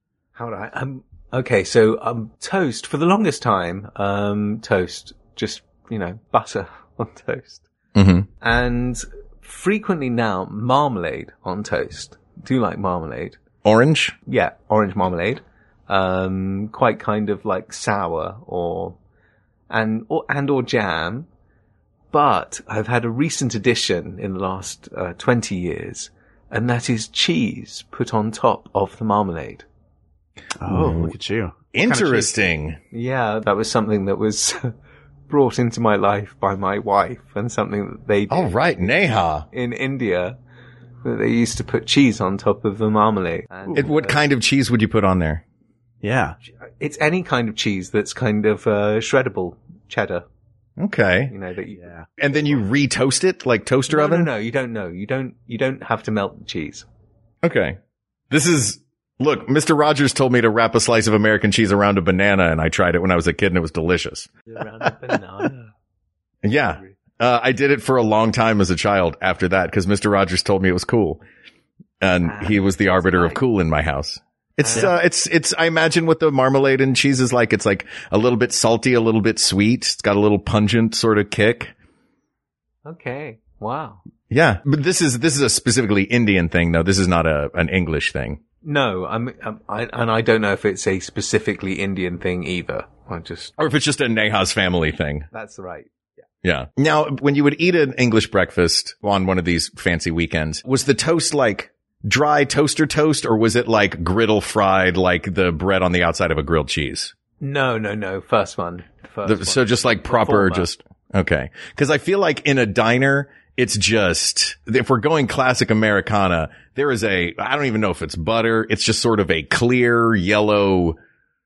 How would I, um, okay, so, um, toast for the longest time, um, toast, just, you know, butter on toast. Mm-hmm. And frequently now, marmalade on toast. Do you like marmalade? Orange? Yeah, orange marmalade. Um, quite kind of like sour or, and, or, and or jam. But I've had a recent addition in the last uh, 20 years, and that is cheese put on top of the marmalade. Oh, look at you. Interesting. Yeah, that was something that was brought into my life by my wife and something that they did All right, Neha. in India. That they used to put cheese on top of the marmalade. And, It, what uh, kind of cheese would you put on there? Yeah. it's any kind of cheese that's kind of uh, shreddable cheddar. Okay. You know that you. Yeah. And then you re-toast it like toaster No, oven? no, no, you don't know. You don't. You don't have to melt the cheese. Okay. This is, look, Mr. Rogers told me to wrap a slice of American cheese around a banana and I tried it when I was a kid and it was delicious. Around a banana. Yeah. Uh, I did it for a long time as a child after that because Mr. Rogers told me it was cool. And Ah, he was the arbiter of cool in my house. It's, uh, it's, it's, I imagine what the marmalade and cheese is like. It's like a little bit salty, a little bit sweet. It's got a little pungent sort of kick. Okay. Wow. Yeah. But this is, this is a specifically Indian thing though. This is not a, an English thing. No, I'm, I'm I, and I don't know if it's a specifically Indian thing either. I just Or if it's just a Neha's family thing. that's right. Yeah. Now, when you would eat an English breakfast on one of these fancy weekends, was the toast like dry toaster toast or was it like griddle fried like the bread on the outside of a grilled cheese? No, no, no. First one. First The- one. so just like proper, just, okay. Cause I feel like in a diner, it's just, if we're going classic Americana, there is a, I don't even know if it's butter. It's just sort of a clear yellow